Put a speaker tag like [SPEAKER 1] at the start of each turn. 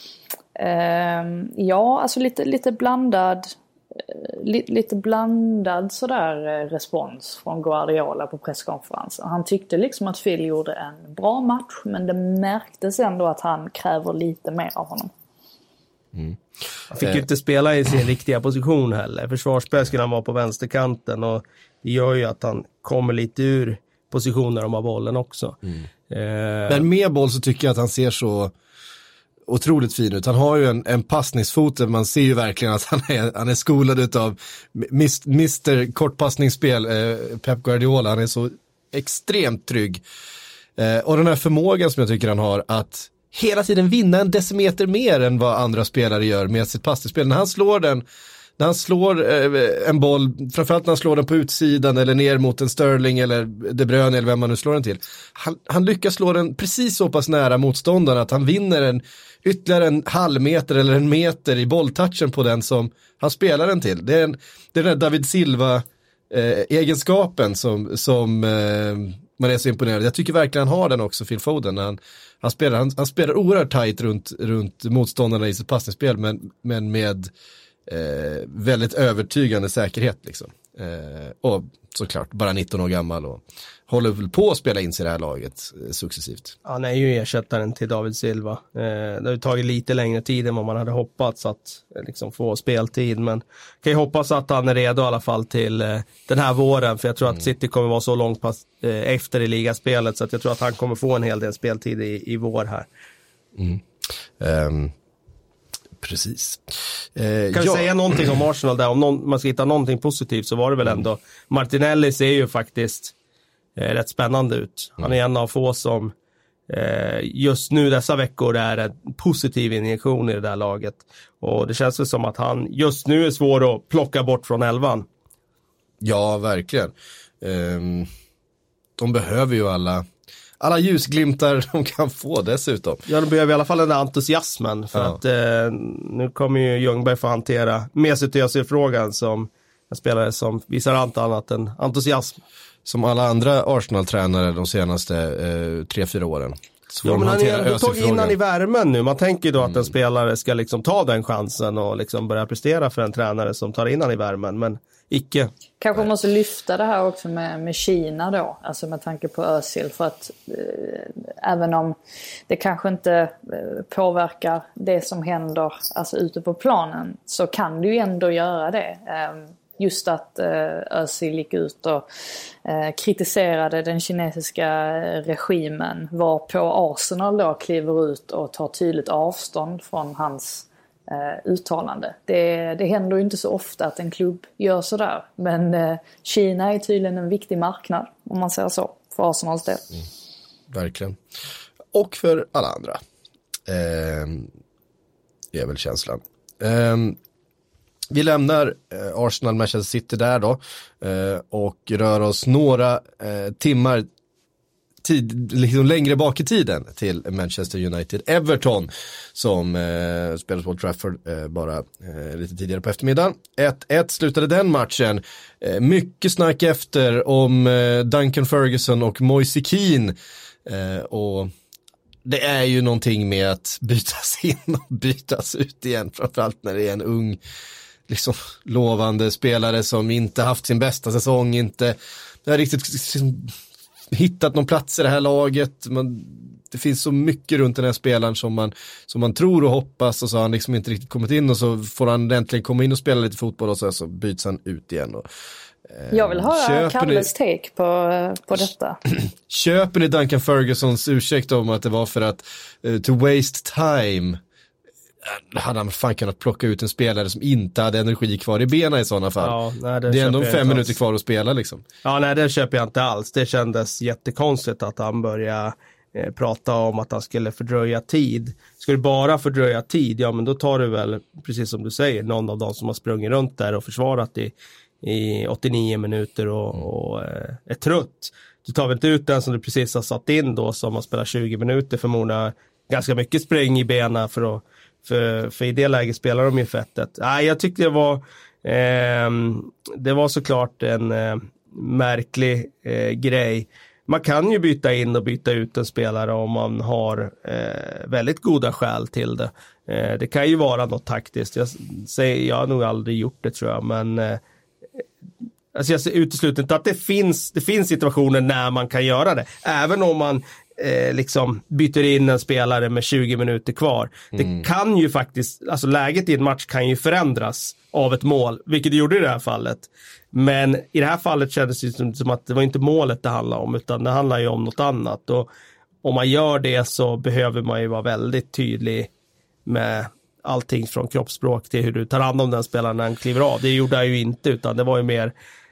[SPEAKER 1] Uh, ja, alltså lite, lite blandad lite blandad sådär respons från Guardiola på presskonferensen. Han tyckte liksom att Phil gjorde en bra match men det märktes ändå att han kräver lite mer av honom.
[SPEAKER 2] Mm. Han fick ju inte spela i sin riktiga position heller. Försvarsspel skulle han vara på vänsterkanten och det gör ju att han kommer lite ur position när de har bollen också. Mm.
[SPEAKER 3] Eh... Men med boll så tycker jag att han ser så otroligt fin ut. Han har ju en, en passningsfot, man ser ju verkligen att han är, han är skolad av Mr kortpassningsspel, eh, Pep Guardiola. Han är så extremt trygg. Eh, och den här förmågan som jag tycker han har att hela tiden vinna en decimeter mer än vad andra spelare gör med sitt passningsspel. När han slår den, när han slår eh, en boll, framförallt när han slår den på utsidan eller ner mot en Sterling eller De Bruyne eller vem man nu slår den till. Han, han lyckas slå den precis så pass nära motståndaren att han vinner en ytterligare en halv meter eller en meter i bolltouchen på den som han spelar den till. Det är, en, det är den där David Silva eh, egenskapen som, som eh, man är så imponerad. Jag tycker verkligen han har den också, Phil Foden. Han, han, spelar, han, han spelar oerhört tajt runt, runt motståndarna i sitt passningsspel men, men med eh, väldigt övertygande säkerhet. Liksom. Eh, och såklart bara 19 år gammal och håller väl på att spela in sig i det här laget eh, successivt.
[SPEAKER 2] Han är ju ersättaren till David Silva. Eh, det har ju tagit lite längre tid än vad man hade hoppats att eh, liksom, få speltid, men kan ju hoppas att han är redo i alla fall till den här våren, för jag tror mm. att City kommer vara så långt pass, efter i ligaspelet, så att jag tror att han kommer få en hel del speltid i, i vår här. Mm. Um.
[SPEAKER 3] Precis.
[SPEAKER 2] Eh, kan vi säga någonting om Arsenal där? Om någon, man ska hitta någonting positivt så var det väl mm. ändå Martinelli ser ju faktiskt eh, rätt spännande ut. Han är en av få som eh, just nu dessa veckor är en positiv injektion i det där laget. Och det känns väl som att han just nu är svår att plocka bort från elvan.
[SPEAKER 3] Ja, verkligen. Um, de behöver ju alla alla ljusglimtar de kan få dessutom.
[SPEAKER 2] Ja, de behöver i alla fall den där entusiasmen. För ja. att eh, nu kommer ju Ljungberg få hantera Mesut Özil-frågan som en spelare som visar allt annat än entusiasm
[SPEAKER 3] som alla andra Arsenal-tränare de senaste eh, tre, fyra åren.
[SPEAKER 2] Så ja, men han har ändå tagit in i värmen nu. Man tänker då mm. att en mm. spelare ska liksom ta den chansen och liksom börja prestera för en tränare som tar in han i värmen. Men icke.
[SPEAKER 1] Kanske måste lyfta det här också med, med Kina då, alltså med tanke på Özil. För att eh, även om det kanske inte eh, påverkar det som händer alltså ute på planen så kan du ju ändå göra det. Eh, just att eh, Özil gick ut och eh, kritiserade den kinesiska eh, regimen var på Arsenal då kliver ut och tar tydligt avstånd från hans eh, uttalande. Det, det händer ju inte så ofta att en klubb gör sådär. Men eh, Kina är tydligen en viktig marknad om man säger så för Arsenals del. Mm,
[SPEAKER 3] verkligen. Och för alla andra. Eh, är väl känslan. Eh, vi lämnar eh, Arsenal Manchester City där då eh, och rör oss några eh, timmar tid, liksom längre bak i tiden till Manchester United. Everton som eh, spelades på Trafford eh, bara eh, lite tidigare på eftermiddagen. 1-1 slutade den matchen. Eh, mycket snack efter om Duncan Ferguson och Moise Keane. Och det är ju någonting med att bytas in och bytas ut igen, framförallt när det är en ung liksom, lovande spelare som inte haft sin bästa säsong, inte har riktigt liksom, hittat någon plats i det här laget. Man, det finns så mycket runt den här spelaren som man, som man tror och hoppas och så har han liksom inte riktigt kommit in och så får han äntligen komma in och spela lite fotboll och så, så byts han ut igen. Och,
[SPEAKER 1] eh, jag vill höra Kalles ni... take på, på detta.
[SPEAKER 3] Köper ni Duncan Fergusons ursäkt om att det var för att uh, to waste time hade han fan kunnat plocka ut en spelare som inte hade energi kvar i benen i sådana fall.
[SPEAKER 2] Ja, nej,
[SPEAKER 3] det är ändå fem minuter
[SPEAKER 2] alls.
[SPEAKER 3] kvar att spela liksom.
[SPEAKER 2] Ja, nej, det köper jag inte alls. Det kändes jättekonstigt att han började eh, prata om att han skulle fördröja tid. Ska du bara fördröja tid, ja men då tar du väl, precis som du säger, någon av dem som har sprungit runt där och försvarat i, i 89 minuter och, och eh, är trött. Du tar väl inte ut den som du precis har satt in då som har spelat 20 minuter förmodligen ganska mycket spräng i benen för att för, för i det läget spelar de ju fettet. Nej, jag tyckte det var eh, det var såklart en eh, märklig eh, grej. Man kan ju byta in och byta ut en spelare om man har eh, väldigt goda skäl till det. Eh, det kan ju vara något taktiskt. Jag, säger, jag har nog aldrig gjort det tror jag, men eh, Alltså jag utesluter inte att det finns, det finns situationer när man kan göra det. Även om man eh, liksom byter in en spelare med 20 minuter kvar. Mm. Det kan ju faktiskt, alltså läget i en match kan ju förändras av ett mål, vilket det gjorde i det här fallet. Men i det här fallet kändes det som, som att det var inte målet det handlade om, utan det handlar ju om något annat. Och om man gör det så behöver man ju vara väldigt tydlig med allting från kroppsspråk till hur du tar hand om den spelaren när han kliver av. Det gjorde han ju inte, utan det var ju mer